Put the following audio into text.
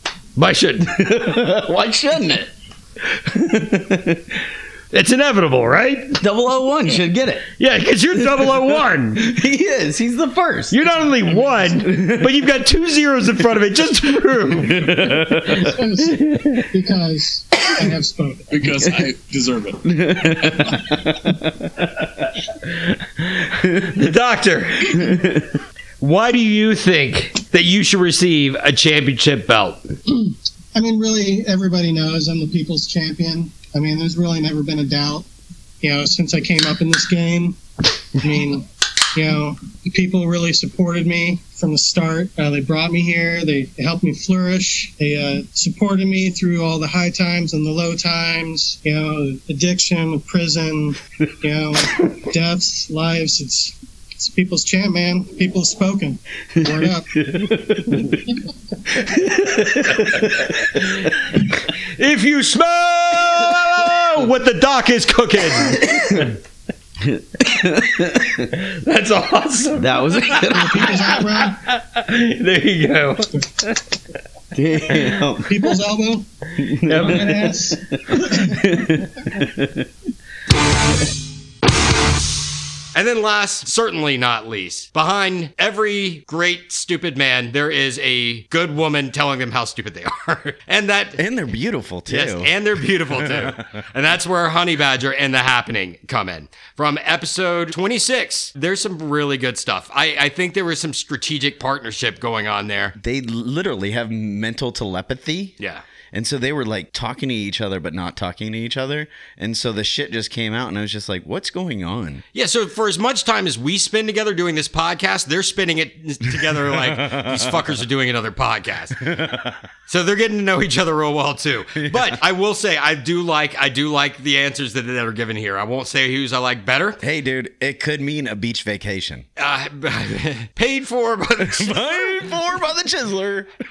Why should? Why shouldn't it? It's inevitable, right? 001 should get it. Yeah, because you're 001. he is. He's the first. You're not only one, but you've got two zeros in front of it just to prove. Because, because I have spoken. Because I deserve the doctor. Why do you think that you should receive a championship belt? I mean, really, everybody knows I'm the people's champion. I mean, there's really never been a doubt, you know, since I came up in this game. I mean, you know, the people really supported me from the start. Uh, they brought me here. They helped me flourish. They uh, supported me through all the high times and the low times. You know, addiction, prison, you know, deaths, lives. It's it's people's champ, man. People's spoken. Word up. If you smell what the doc is cooking. That's awesome. That was a good one. There you go. Damn. People's elbow. And then last, certainly not least, behind every great stupid man, there is a good woman telling them how stupid they are. And that And they're beautiful too. Yes, and they're beautiful too. and that's where Honey Badger and the Happening come in. From episode 26, there's some really good stuff. I, I think there was some strategic partnership going on there. they literally have mental telepathy. Yeah. And so they were like talking to each other, but not talking to each other. And so the shit just came out, and I was just like, what's going on? Yeah, so for as much time as we spend together doing this podcast, they're spending it together like these fuckers are doing another podcast. So they're getting to know each other real well too. But I will say I do like I do like the answers that, that are given here. I won't say whose I like better. Hey, dude, it could mean a beach vacation. Uh, paid for by the Four by the Chisler.